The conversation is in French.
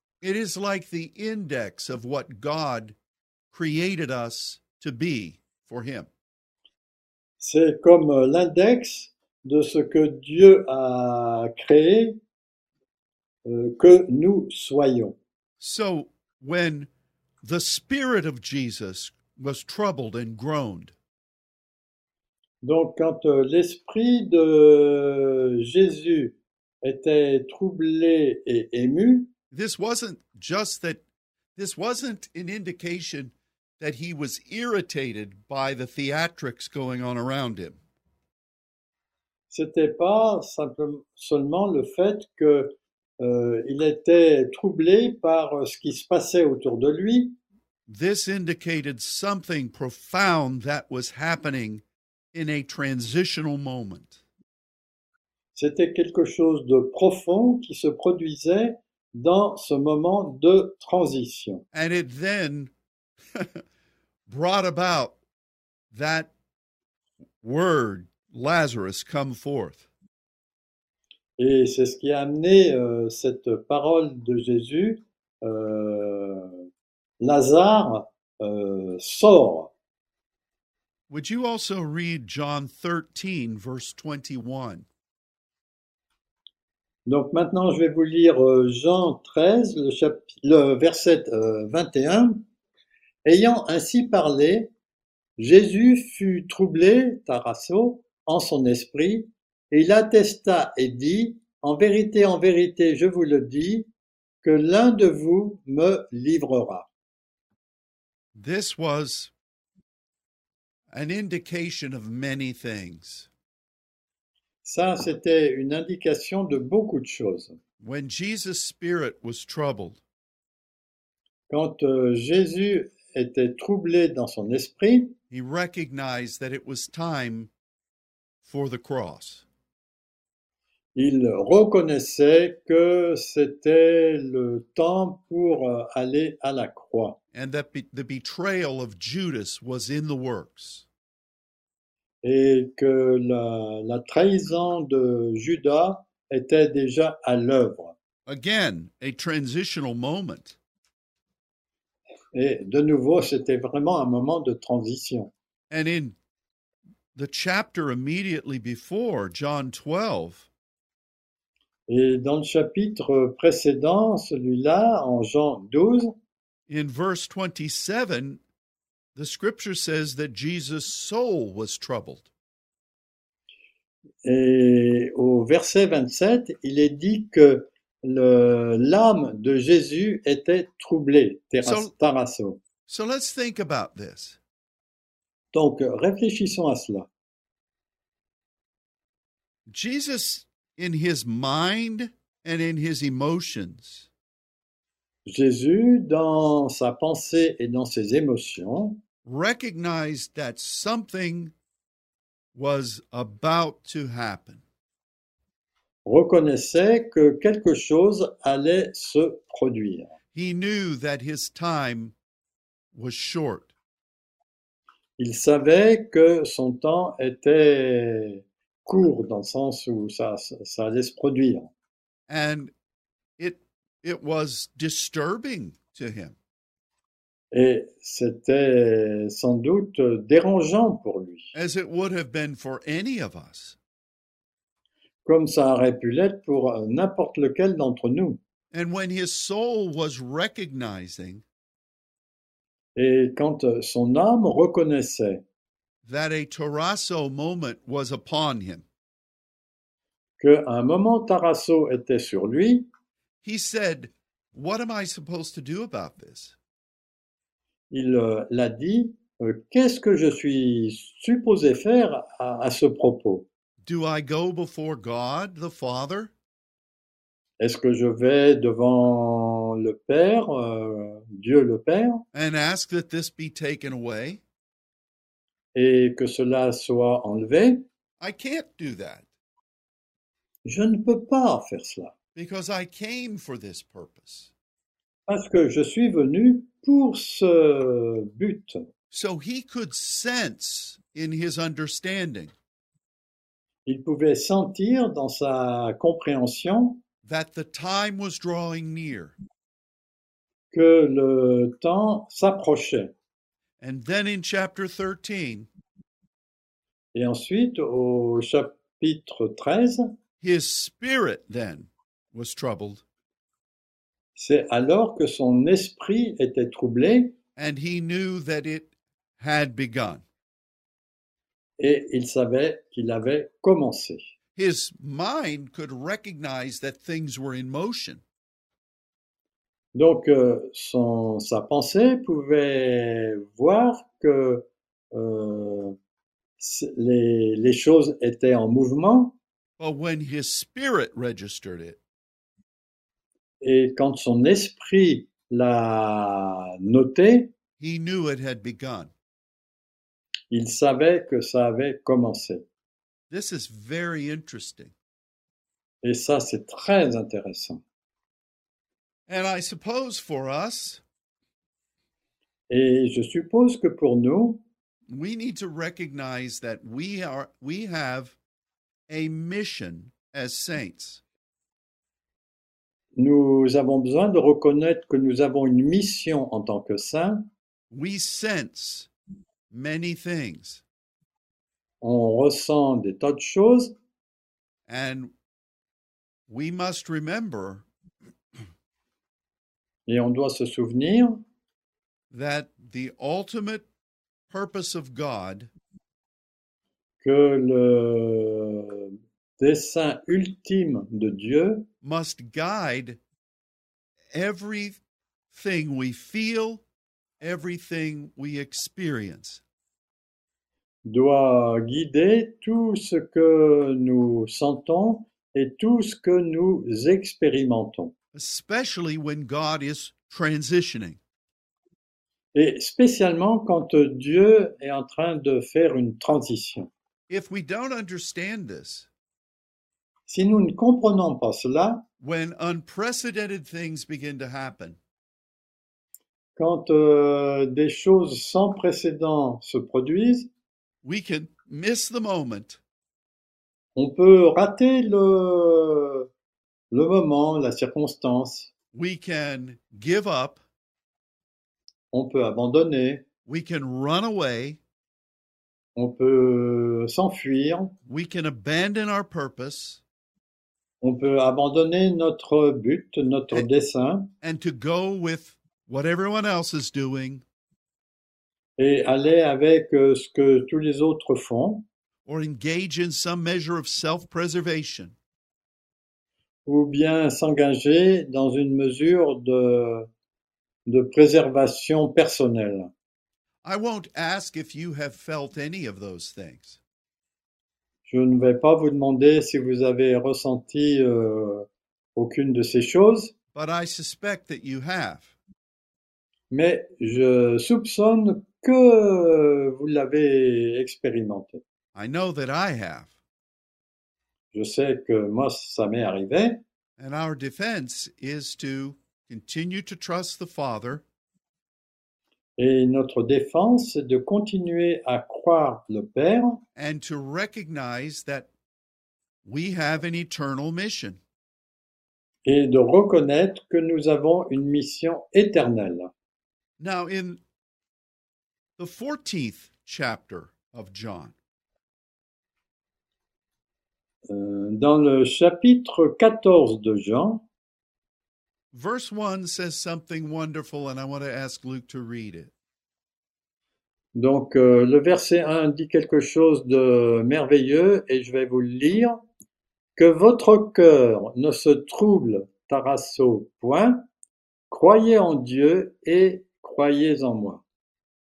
It is like the index of what God created us to be for Him. C'est comme l'index de ce que Dieu a créé euh, que nous soyons. So when the Spirit of Jesus was troubled and groaned, Donc quand euh, l'esprit de Jésus était troublé et ému, this wasn't just that, this wasn't an indication that he was irritated by the theatrics going on around him. c'était pas simple- seulement le fait que euh, il était troublé par euh, ce qui se passait autour de lui. This indicated something profound that was happening in a transitional moment. C'était quelque chose de profond qui se produisait dans ce moment de transition. And it then brought about that word, Lazarus, come forth. Et c'est ce qui a amené euh, cette parole de Jésus, euh, Lazare euh, sort. Would you also read John 13, verse 21? Donc maintenant, je vais vous lire euh, Jean 13, le, chapitre, le verset euh, 21. Ayant ainsi parlé, Jésus fut troublé, Tarasso, en son esprit, et il attesta et dit, En vérité, en vérité, je vous le dis, que l'un de vous me livrera. This was an indication of many things. Ça, c'était une indication de beaucoup de choses. When Jesus' spirit was troubled, Quand euh, Jésus était troublé dans son esprit, he recognized that it was time for the cross. il reconnaissait que c'était le temps pour euh, aller à la croix and that be- the betrayal of Judas was in the works. et que la, la trahison de Judas était déjà à l'œuvre. Again, a transitional moment. Et de nouveau, c'était vraiment un moment de transition. And in the chapter immediately before, John 12, Et dans le chapitre précédent, celui-là, en Jean 12, in verse 27, the scripture says that Jesus' soul was troubled. et au verset 27, il est dit que le- l'âme de Jésus était troublée, Sans- Tarasso. So let's think about this. Donc, euh, réfléchissons à cela. Jesus, in his mind and in his emotions, Jésus, dans sa pensée et dans ses émotions, recognized that something was about to happen. reconnaissait que quelque chose allait se produire. He knew that his time was short. Il savait que son temps était court dans le sens où ça, ça allait se produire. And it it was disturbing to him. Et c'était sans doute dérangeant pour lui, As it would have been for any of us. comme ça aurait pu l'être pour n'importe lequel d'entre nous. And when his soul was recognizing Et quand son âme reconnaissait that a Tarasso moment was upon him, qu'un moment Tarasso était sur lui, he said, What am I supposed to do about this? il euh, l'a dit, euh, qu'est-ce que je suis supposé faire à, à ce propos Do I go before God the Father? Est-ce que je vais devant le Père, euh, Dieu le Père, and ask that this be taken away. et que cela soit enlevé I can't do that Je ne peux pas faire cela, because I came for this purpose. parce que je suis venu pour ce but. So he could sense in his understanding il pouvait sentir dans sa compréhension that the time was drawing near. que le temps s'approchait. And then in chapter 13, Et ensuite, au chapitre 13, his spirit then was troubled, c'est alors que son esprit était troublé and he knew that it had begun. et il savait qu'il avait commencé. His mind could recognize that things were in motion, Donc, euh, son, sa pensée pouvait voir que euh, c- les, les choses étaient en mouvement but when his spirit registered it, et quand son esprit l'a noté, he knew it had begun. il savait que ça avait commencé. This is very interesting. Et ça, c'est très intéressant. And I suppose for us, Et je suppose que pour nous, we need to recognize that we are we have a mission as saints. nous avons besoin de reconnaître que nous avons une mission en tant que saints. We sense many things On ressent des tas de choses and we must remember et on doit se souvenir that the ultimate purpose of God que le dessein ultime de Dieu must guide everything we feel, everything we experience. doit guider tout ce que nous sentons et tout ce que nous expérimentons. especially when God is transitioning. Et spécialement quand Dieu est en train de faire une transition. If we don't understand this, Si nous ne comprenons pas cela, when unprecedented things begin to happen, quand euh, des choses sans précédent se produisent, we can miss the moment on peut rater le, le moment, la circonstance, we can give up, on peut abandonner, we can run away, on peut s'enfuir, we can abandon our purpose, on peut abandonner notre but, notre Et- dessein and to go with what everyone else is doing et aller avec euh, ce que tous les autres font or engage in some measure of self preservation. ou bien s'engager dans une mesure de, de préservation personnelle. I won't ask if you have felt any of those things, Je ne vais pas vous demander si vous avez ressenti euh, aucune de ces choses, but I suspect that you have. mais je soupçonne que vous l'avez expérimenté. I know that I have. Je sais que moi, ça m'est arrivé. And our defense is to continue to trust the Father Et notre défense, c'est de continuer à croire le Père and to recognize that we have an eternal mission. et de reconnaître que nous avons une mission éternelle. Now, in the 14th chapter of John, Euh, Dans le chapitre 14 de Jean, verse 1 says something wonderful, and I want to ask Luke to read it. donc euh, le verset 1 dit quelque chose de merveilleux et je vais vous le lire. Que votre cœur ne se trouble, Tarasso, point. Croyez en Dieu et croyez en moi.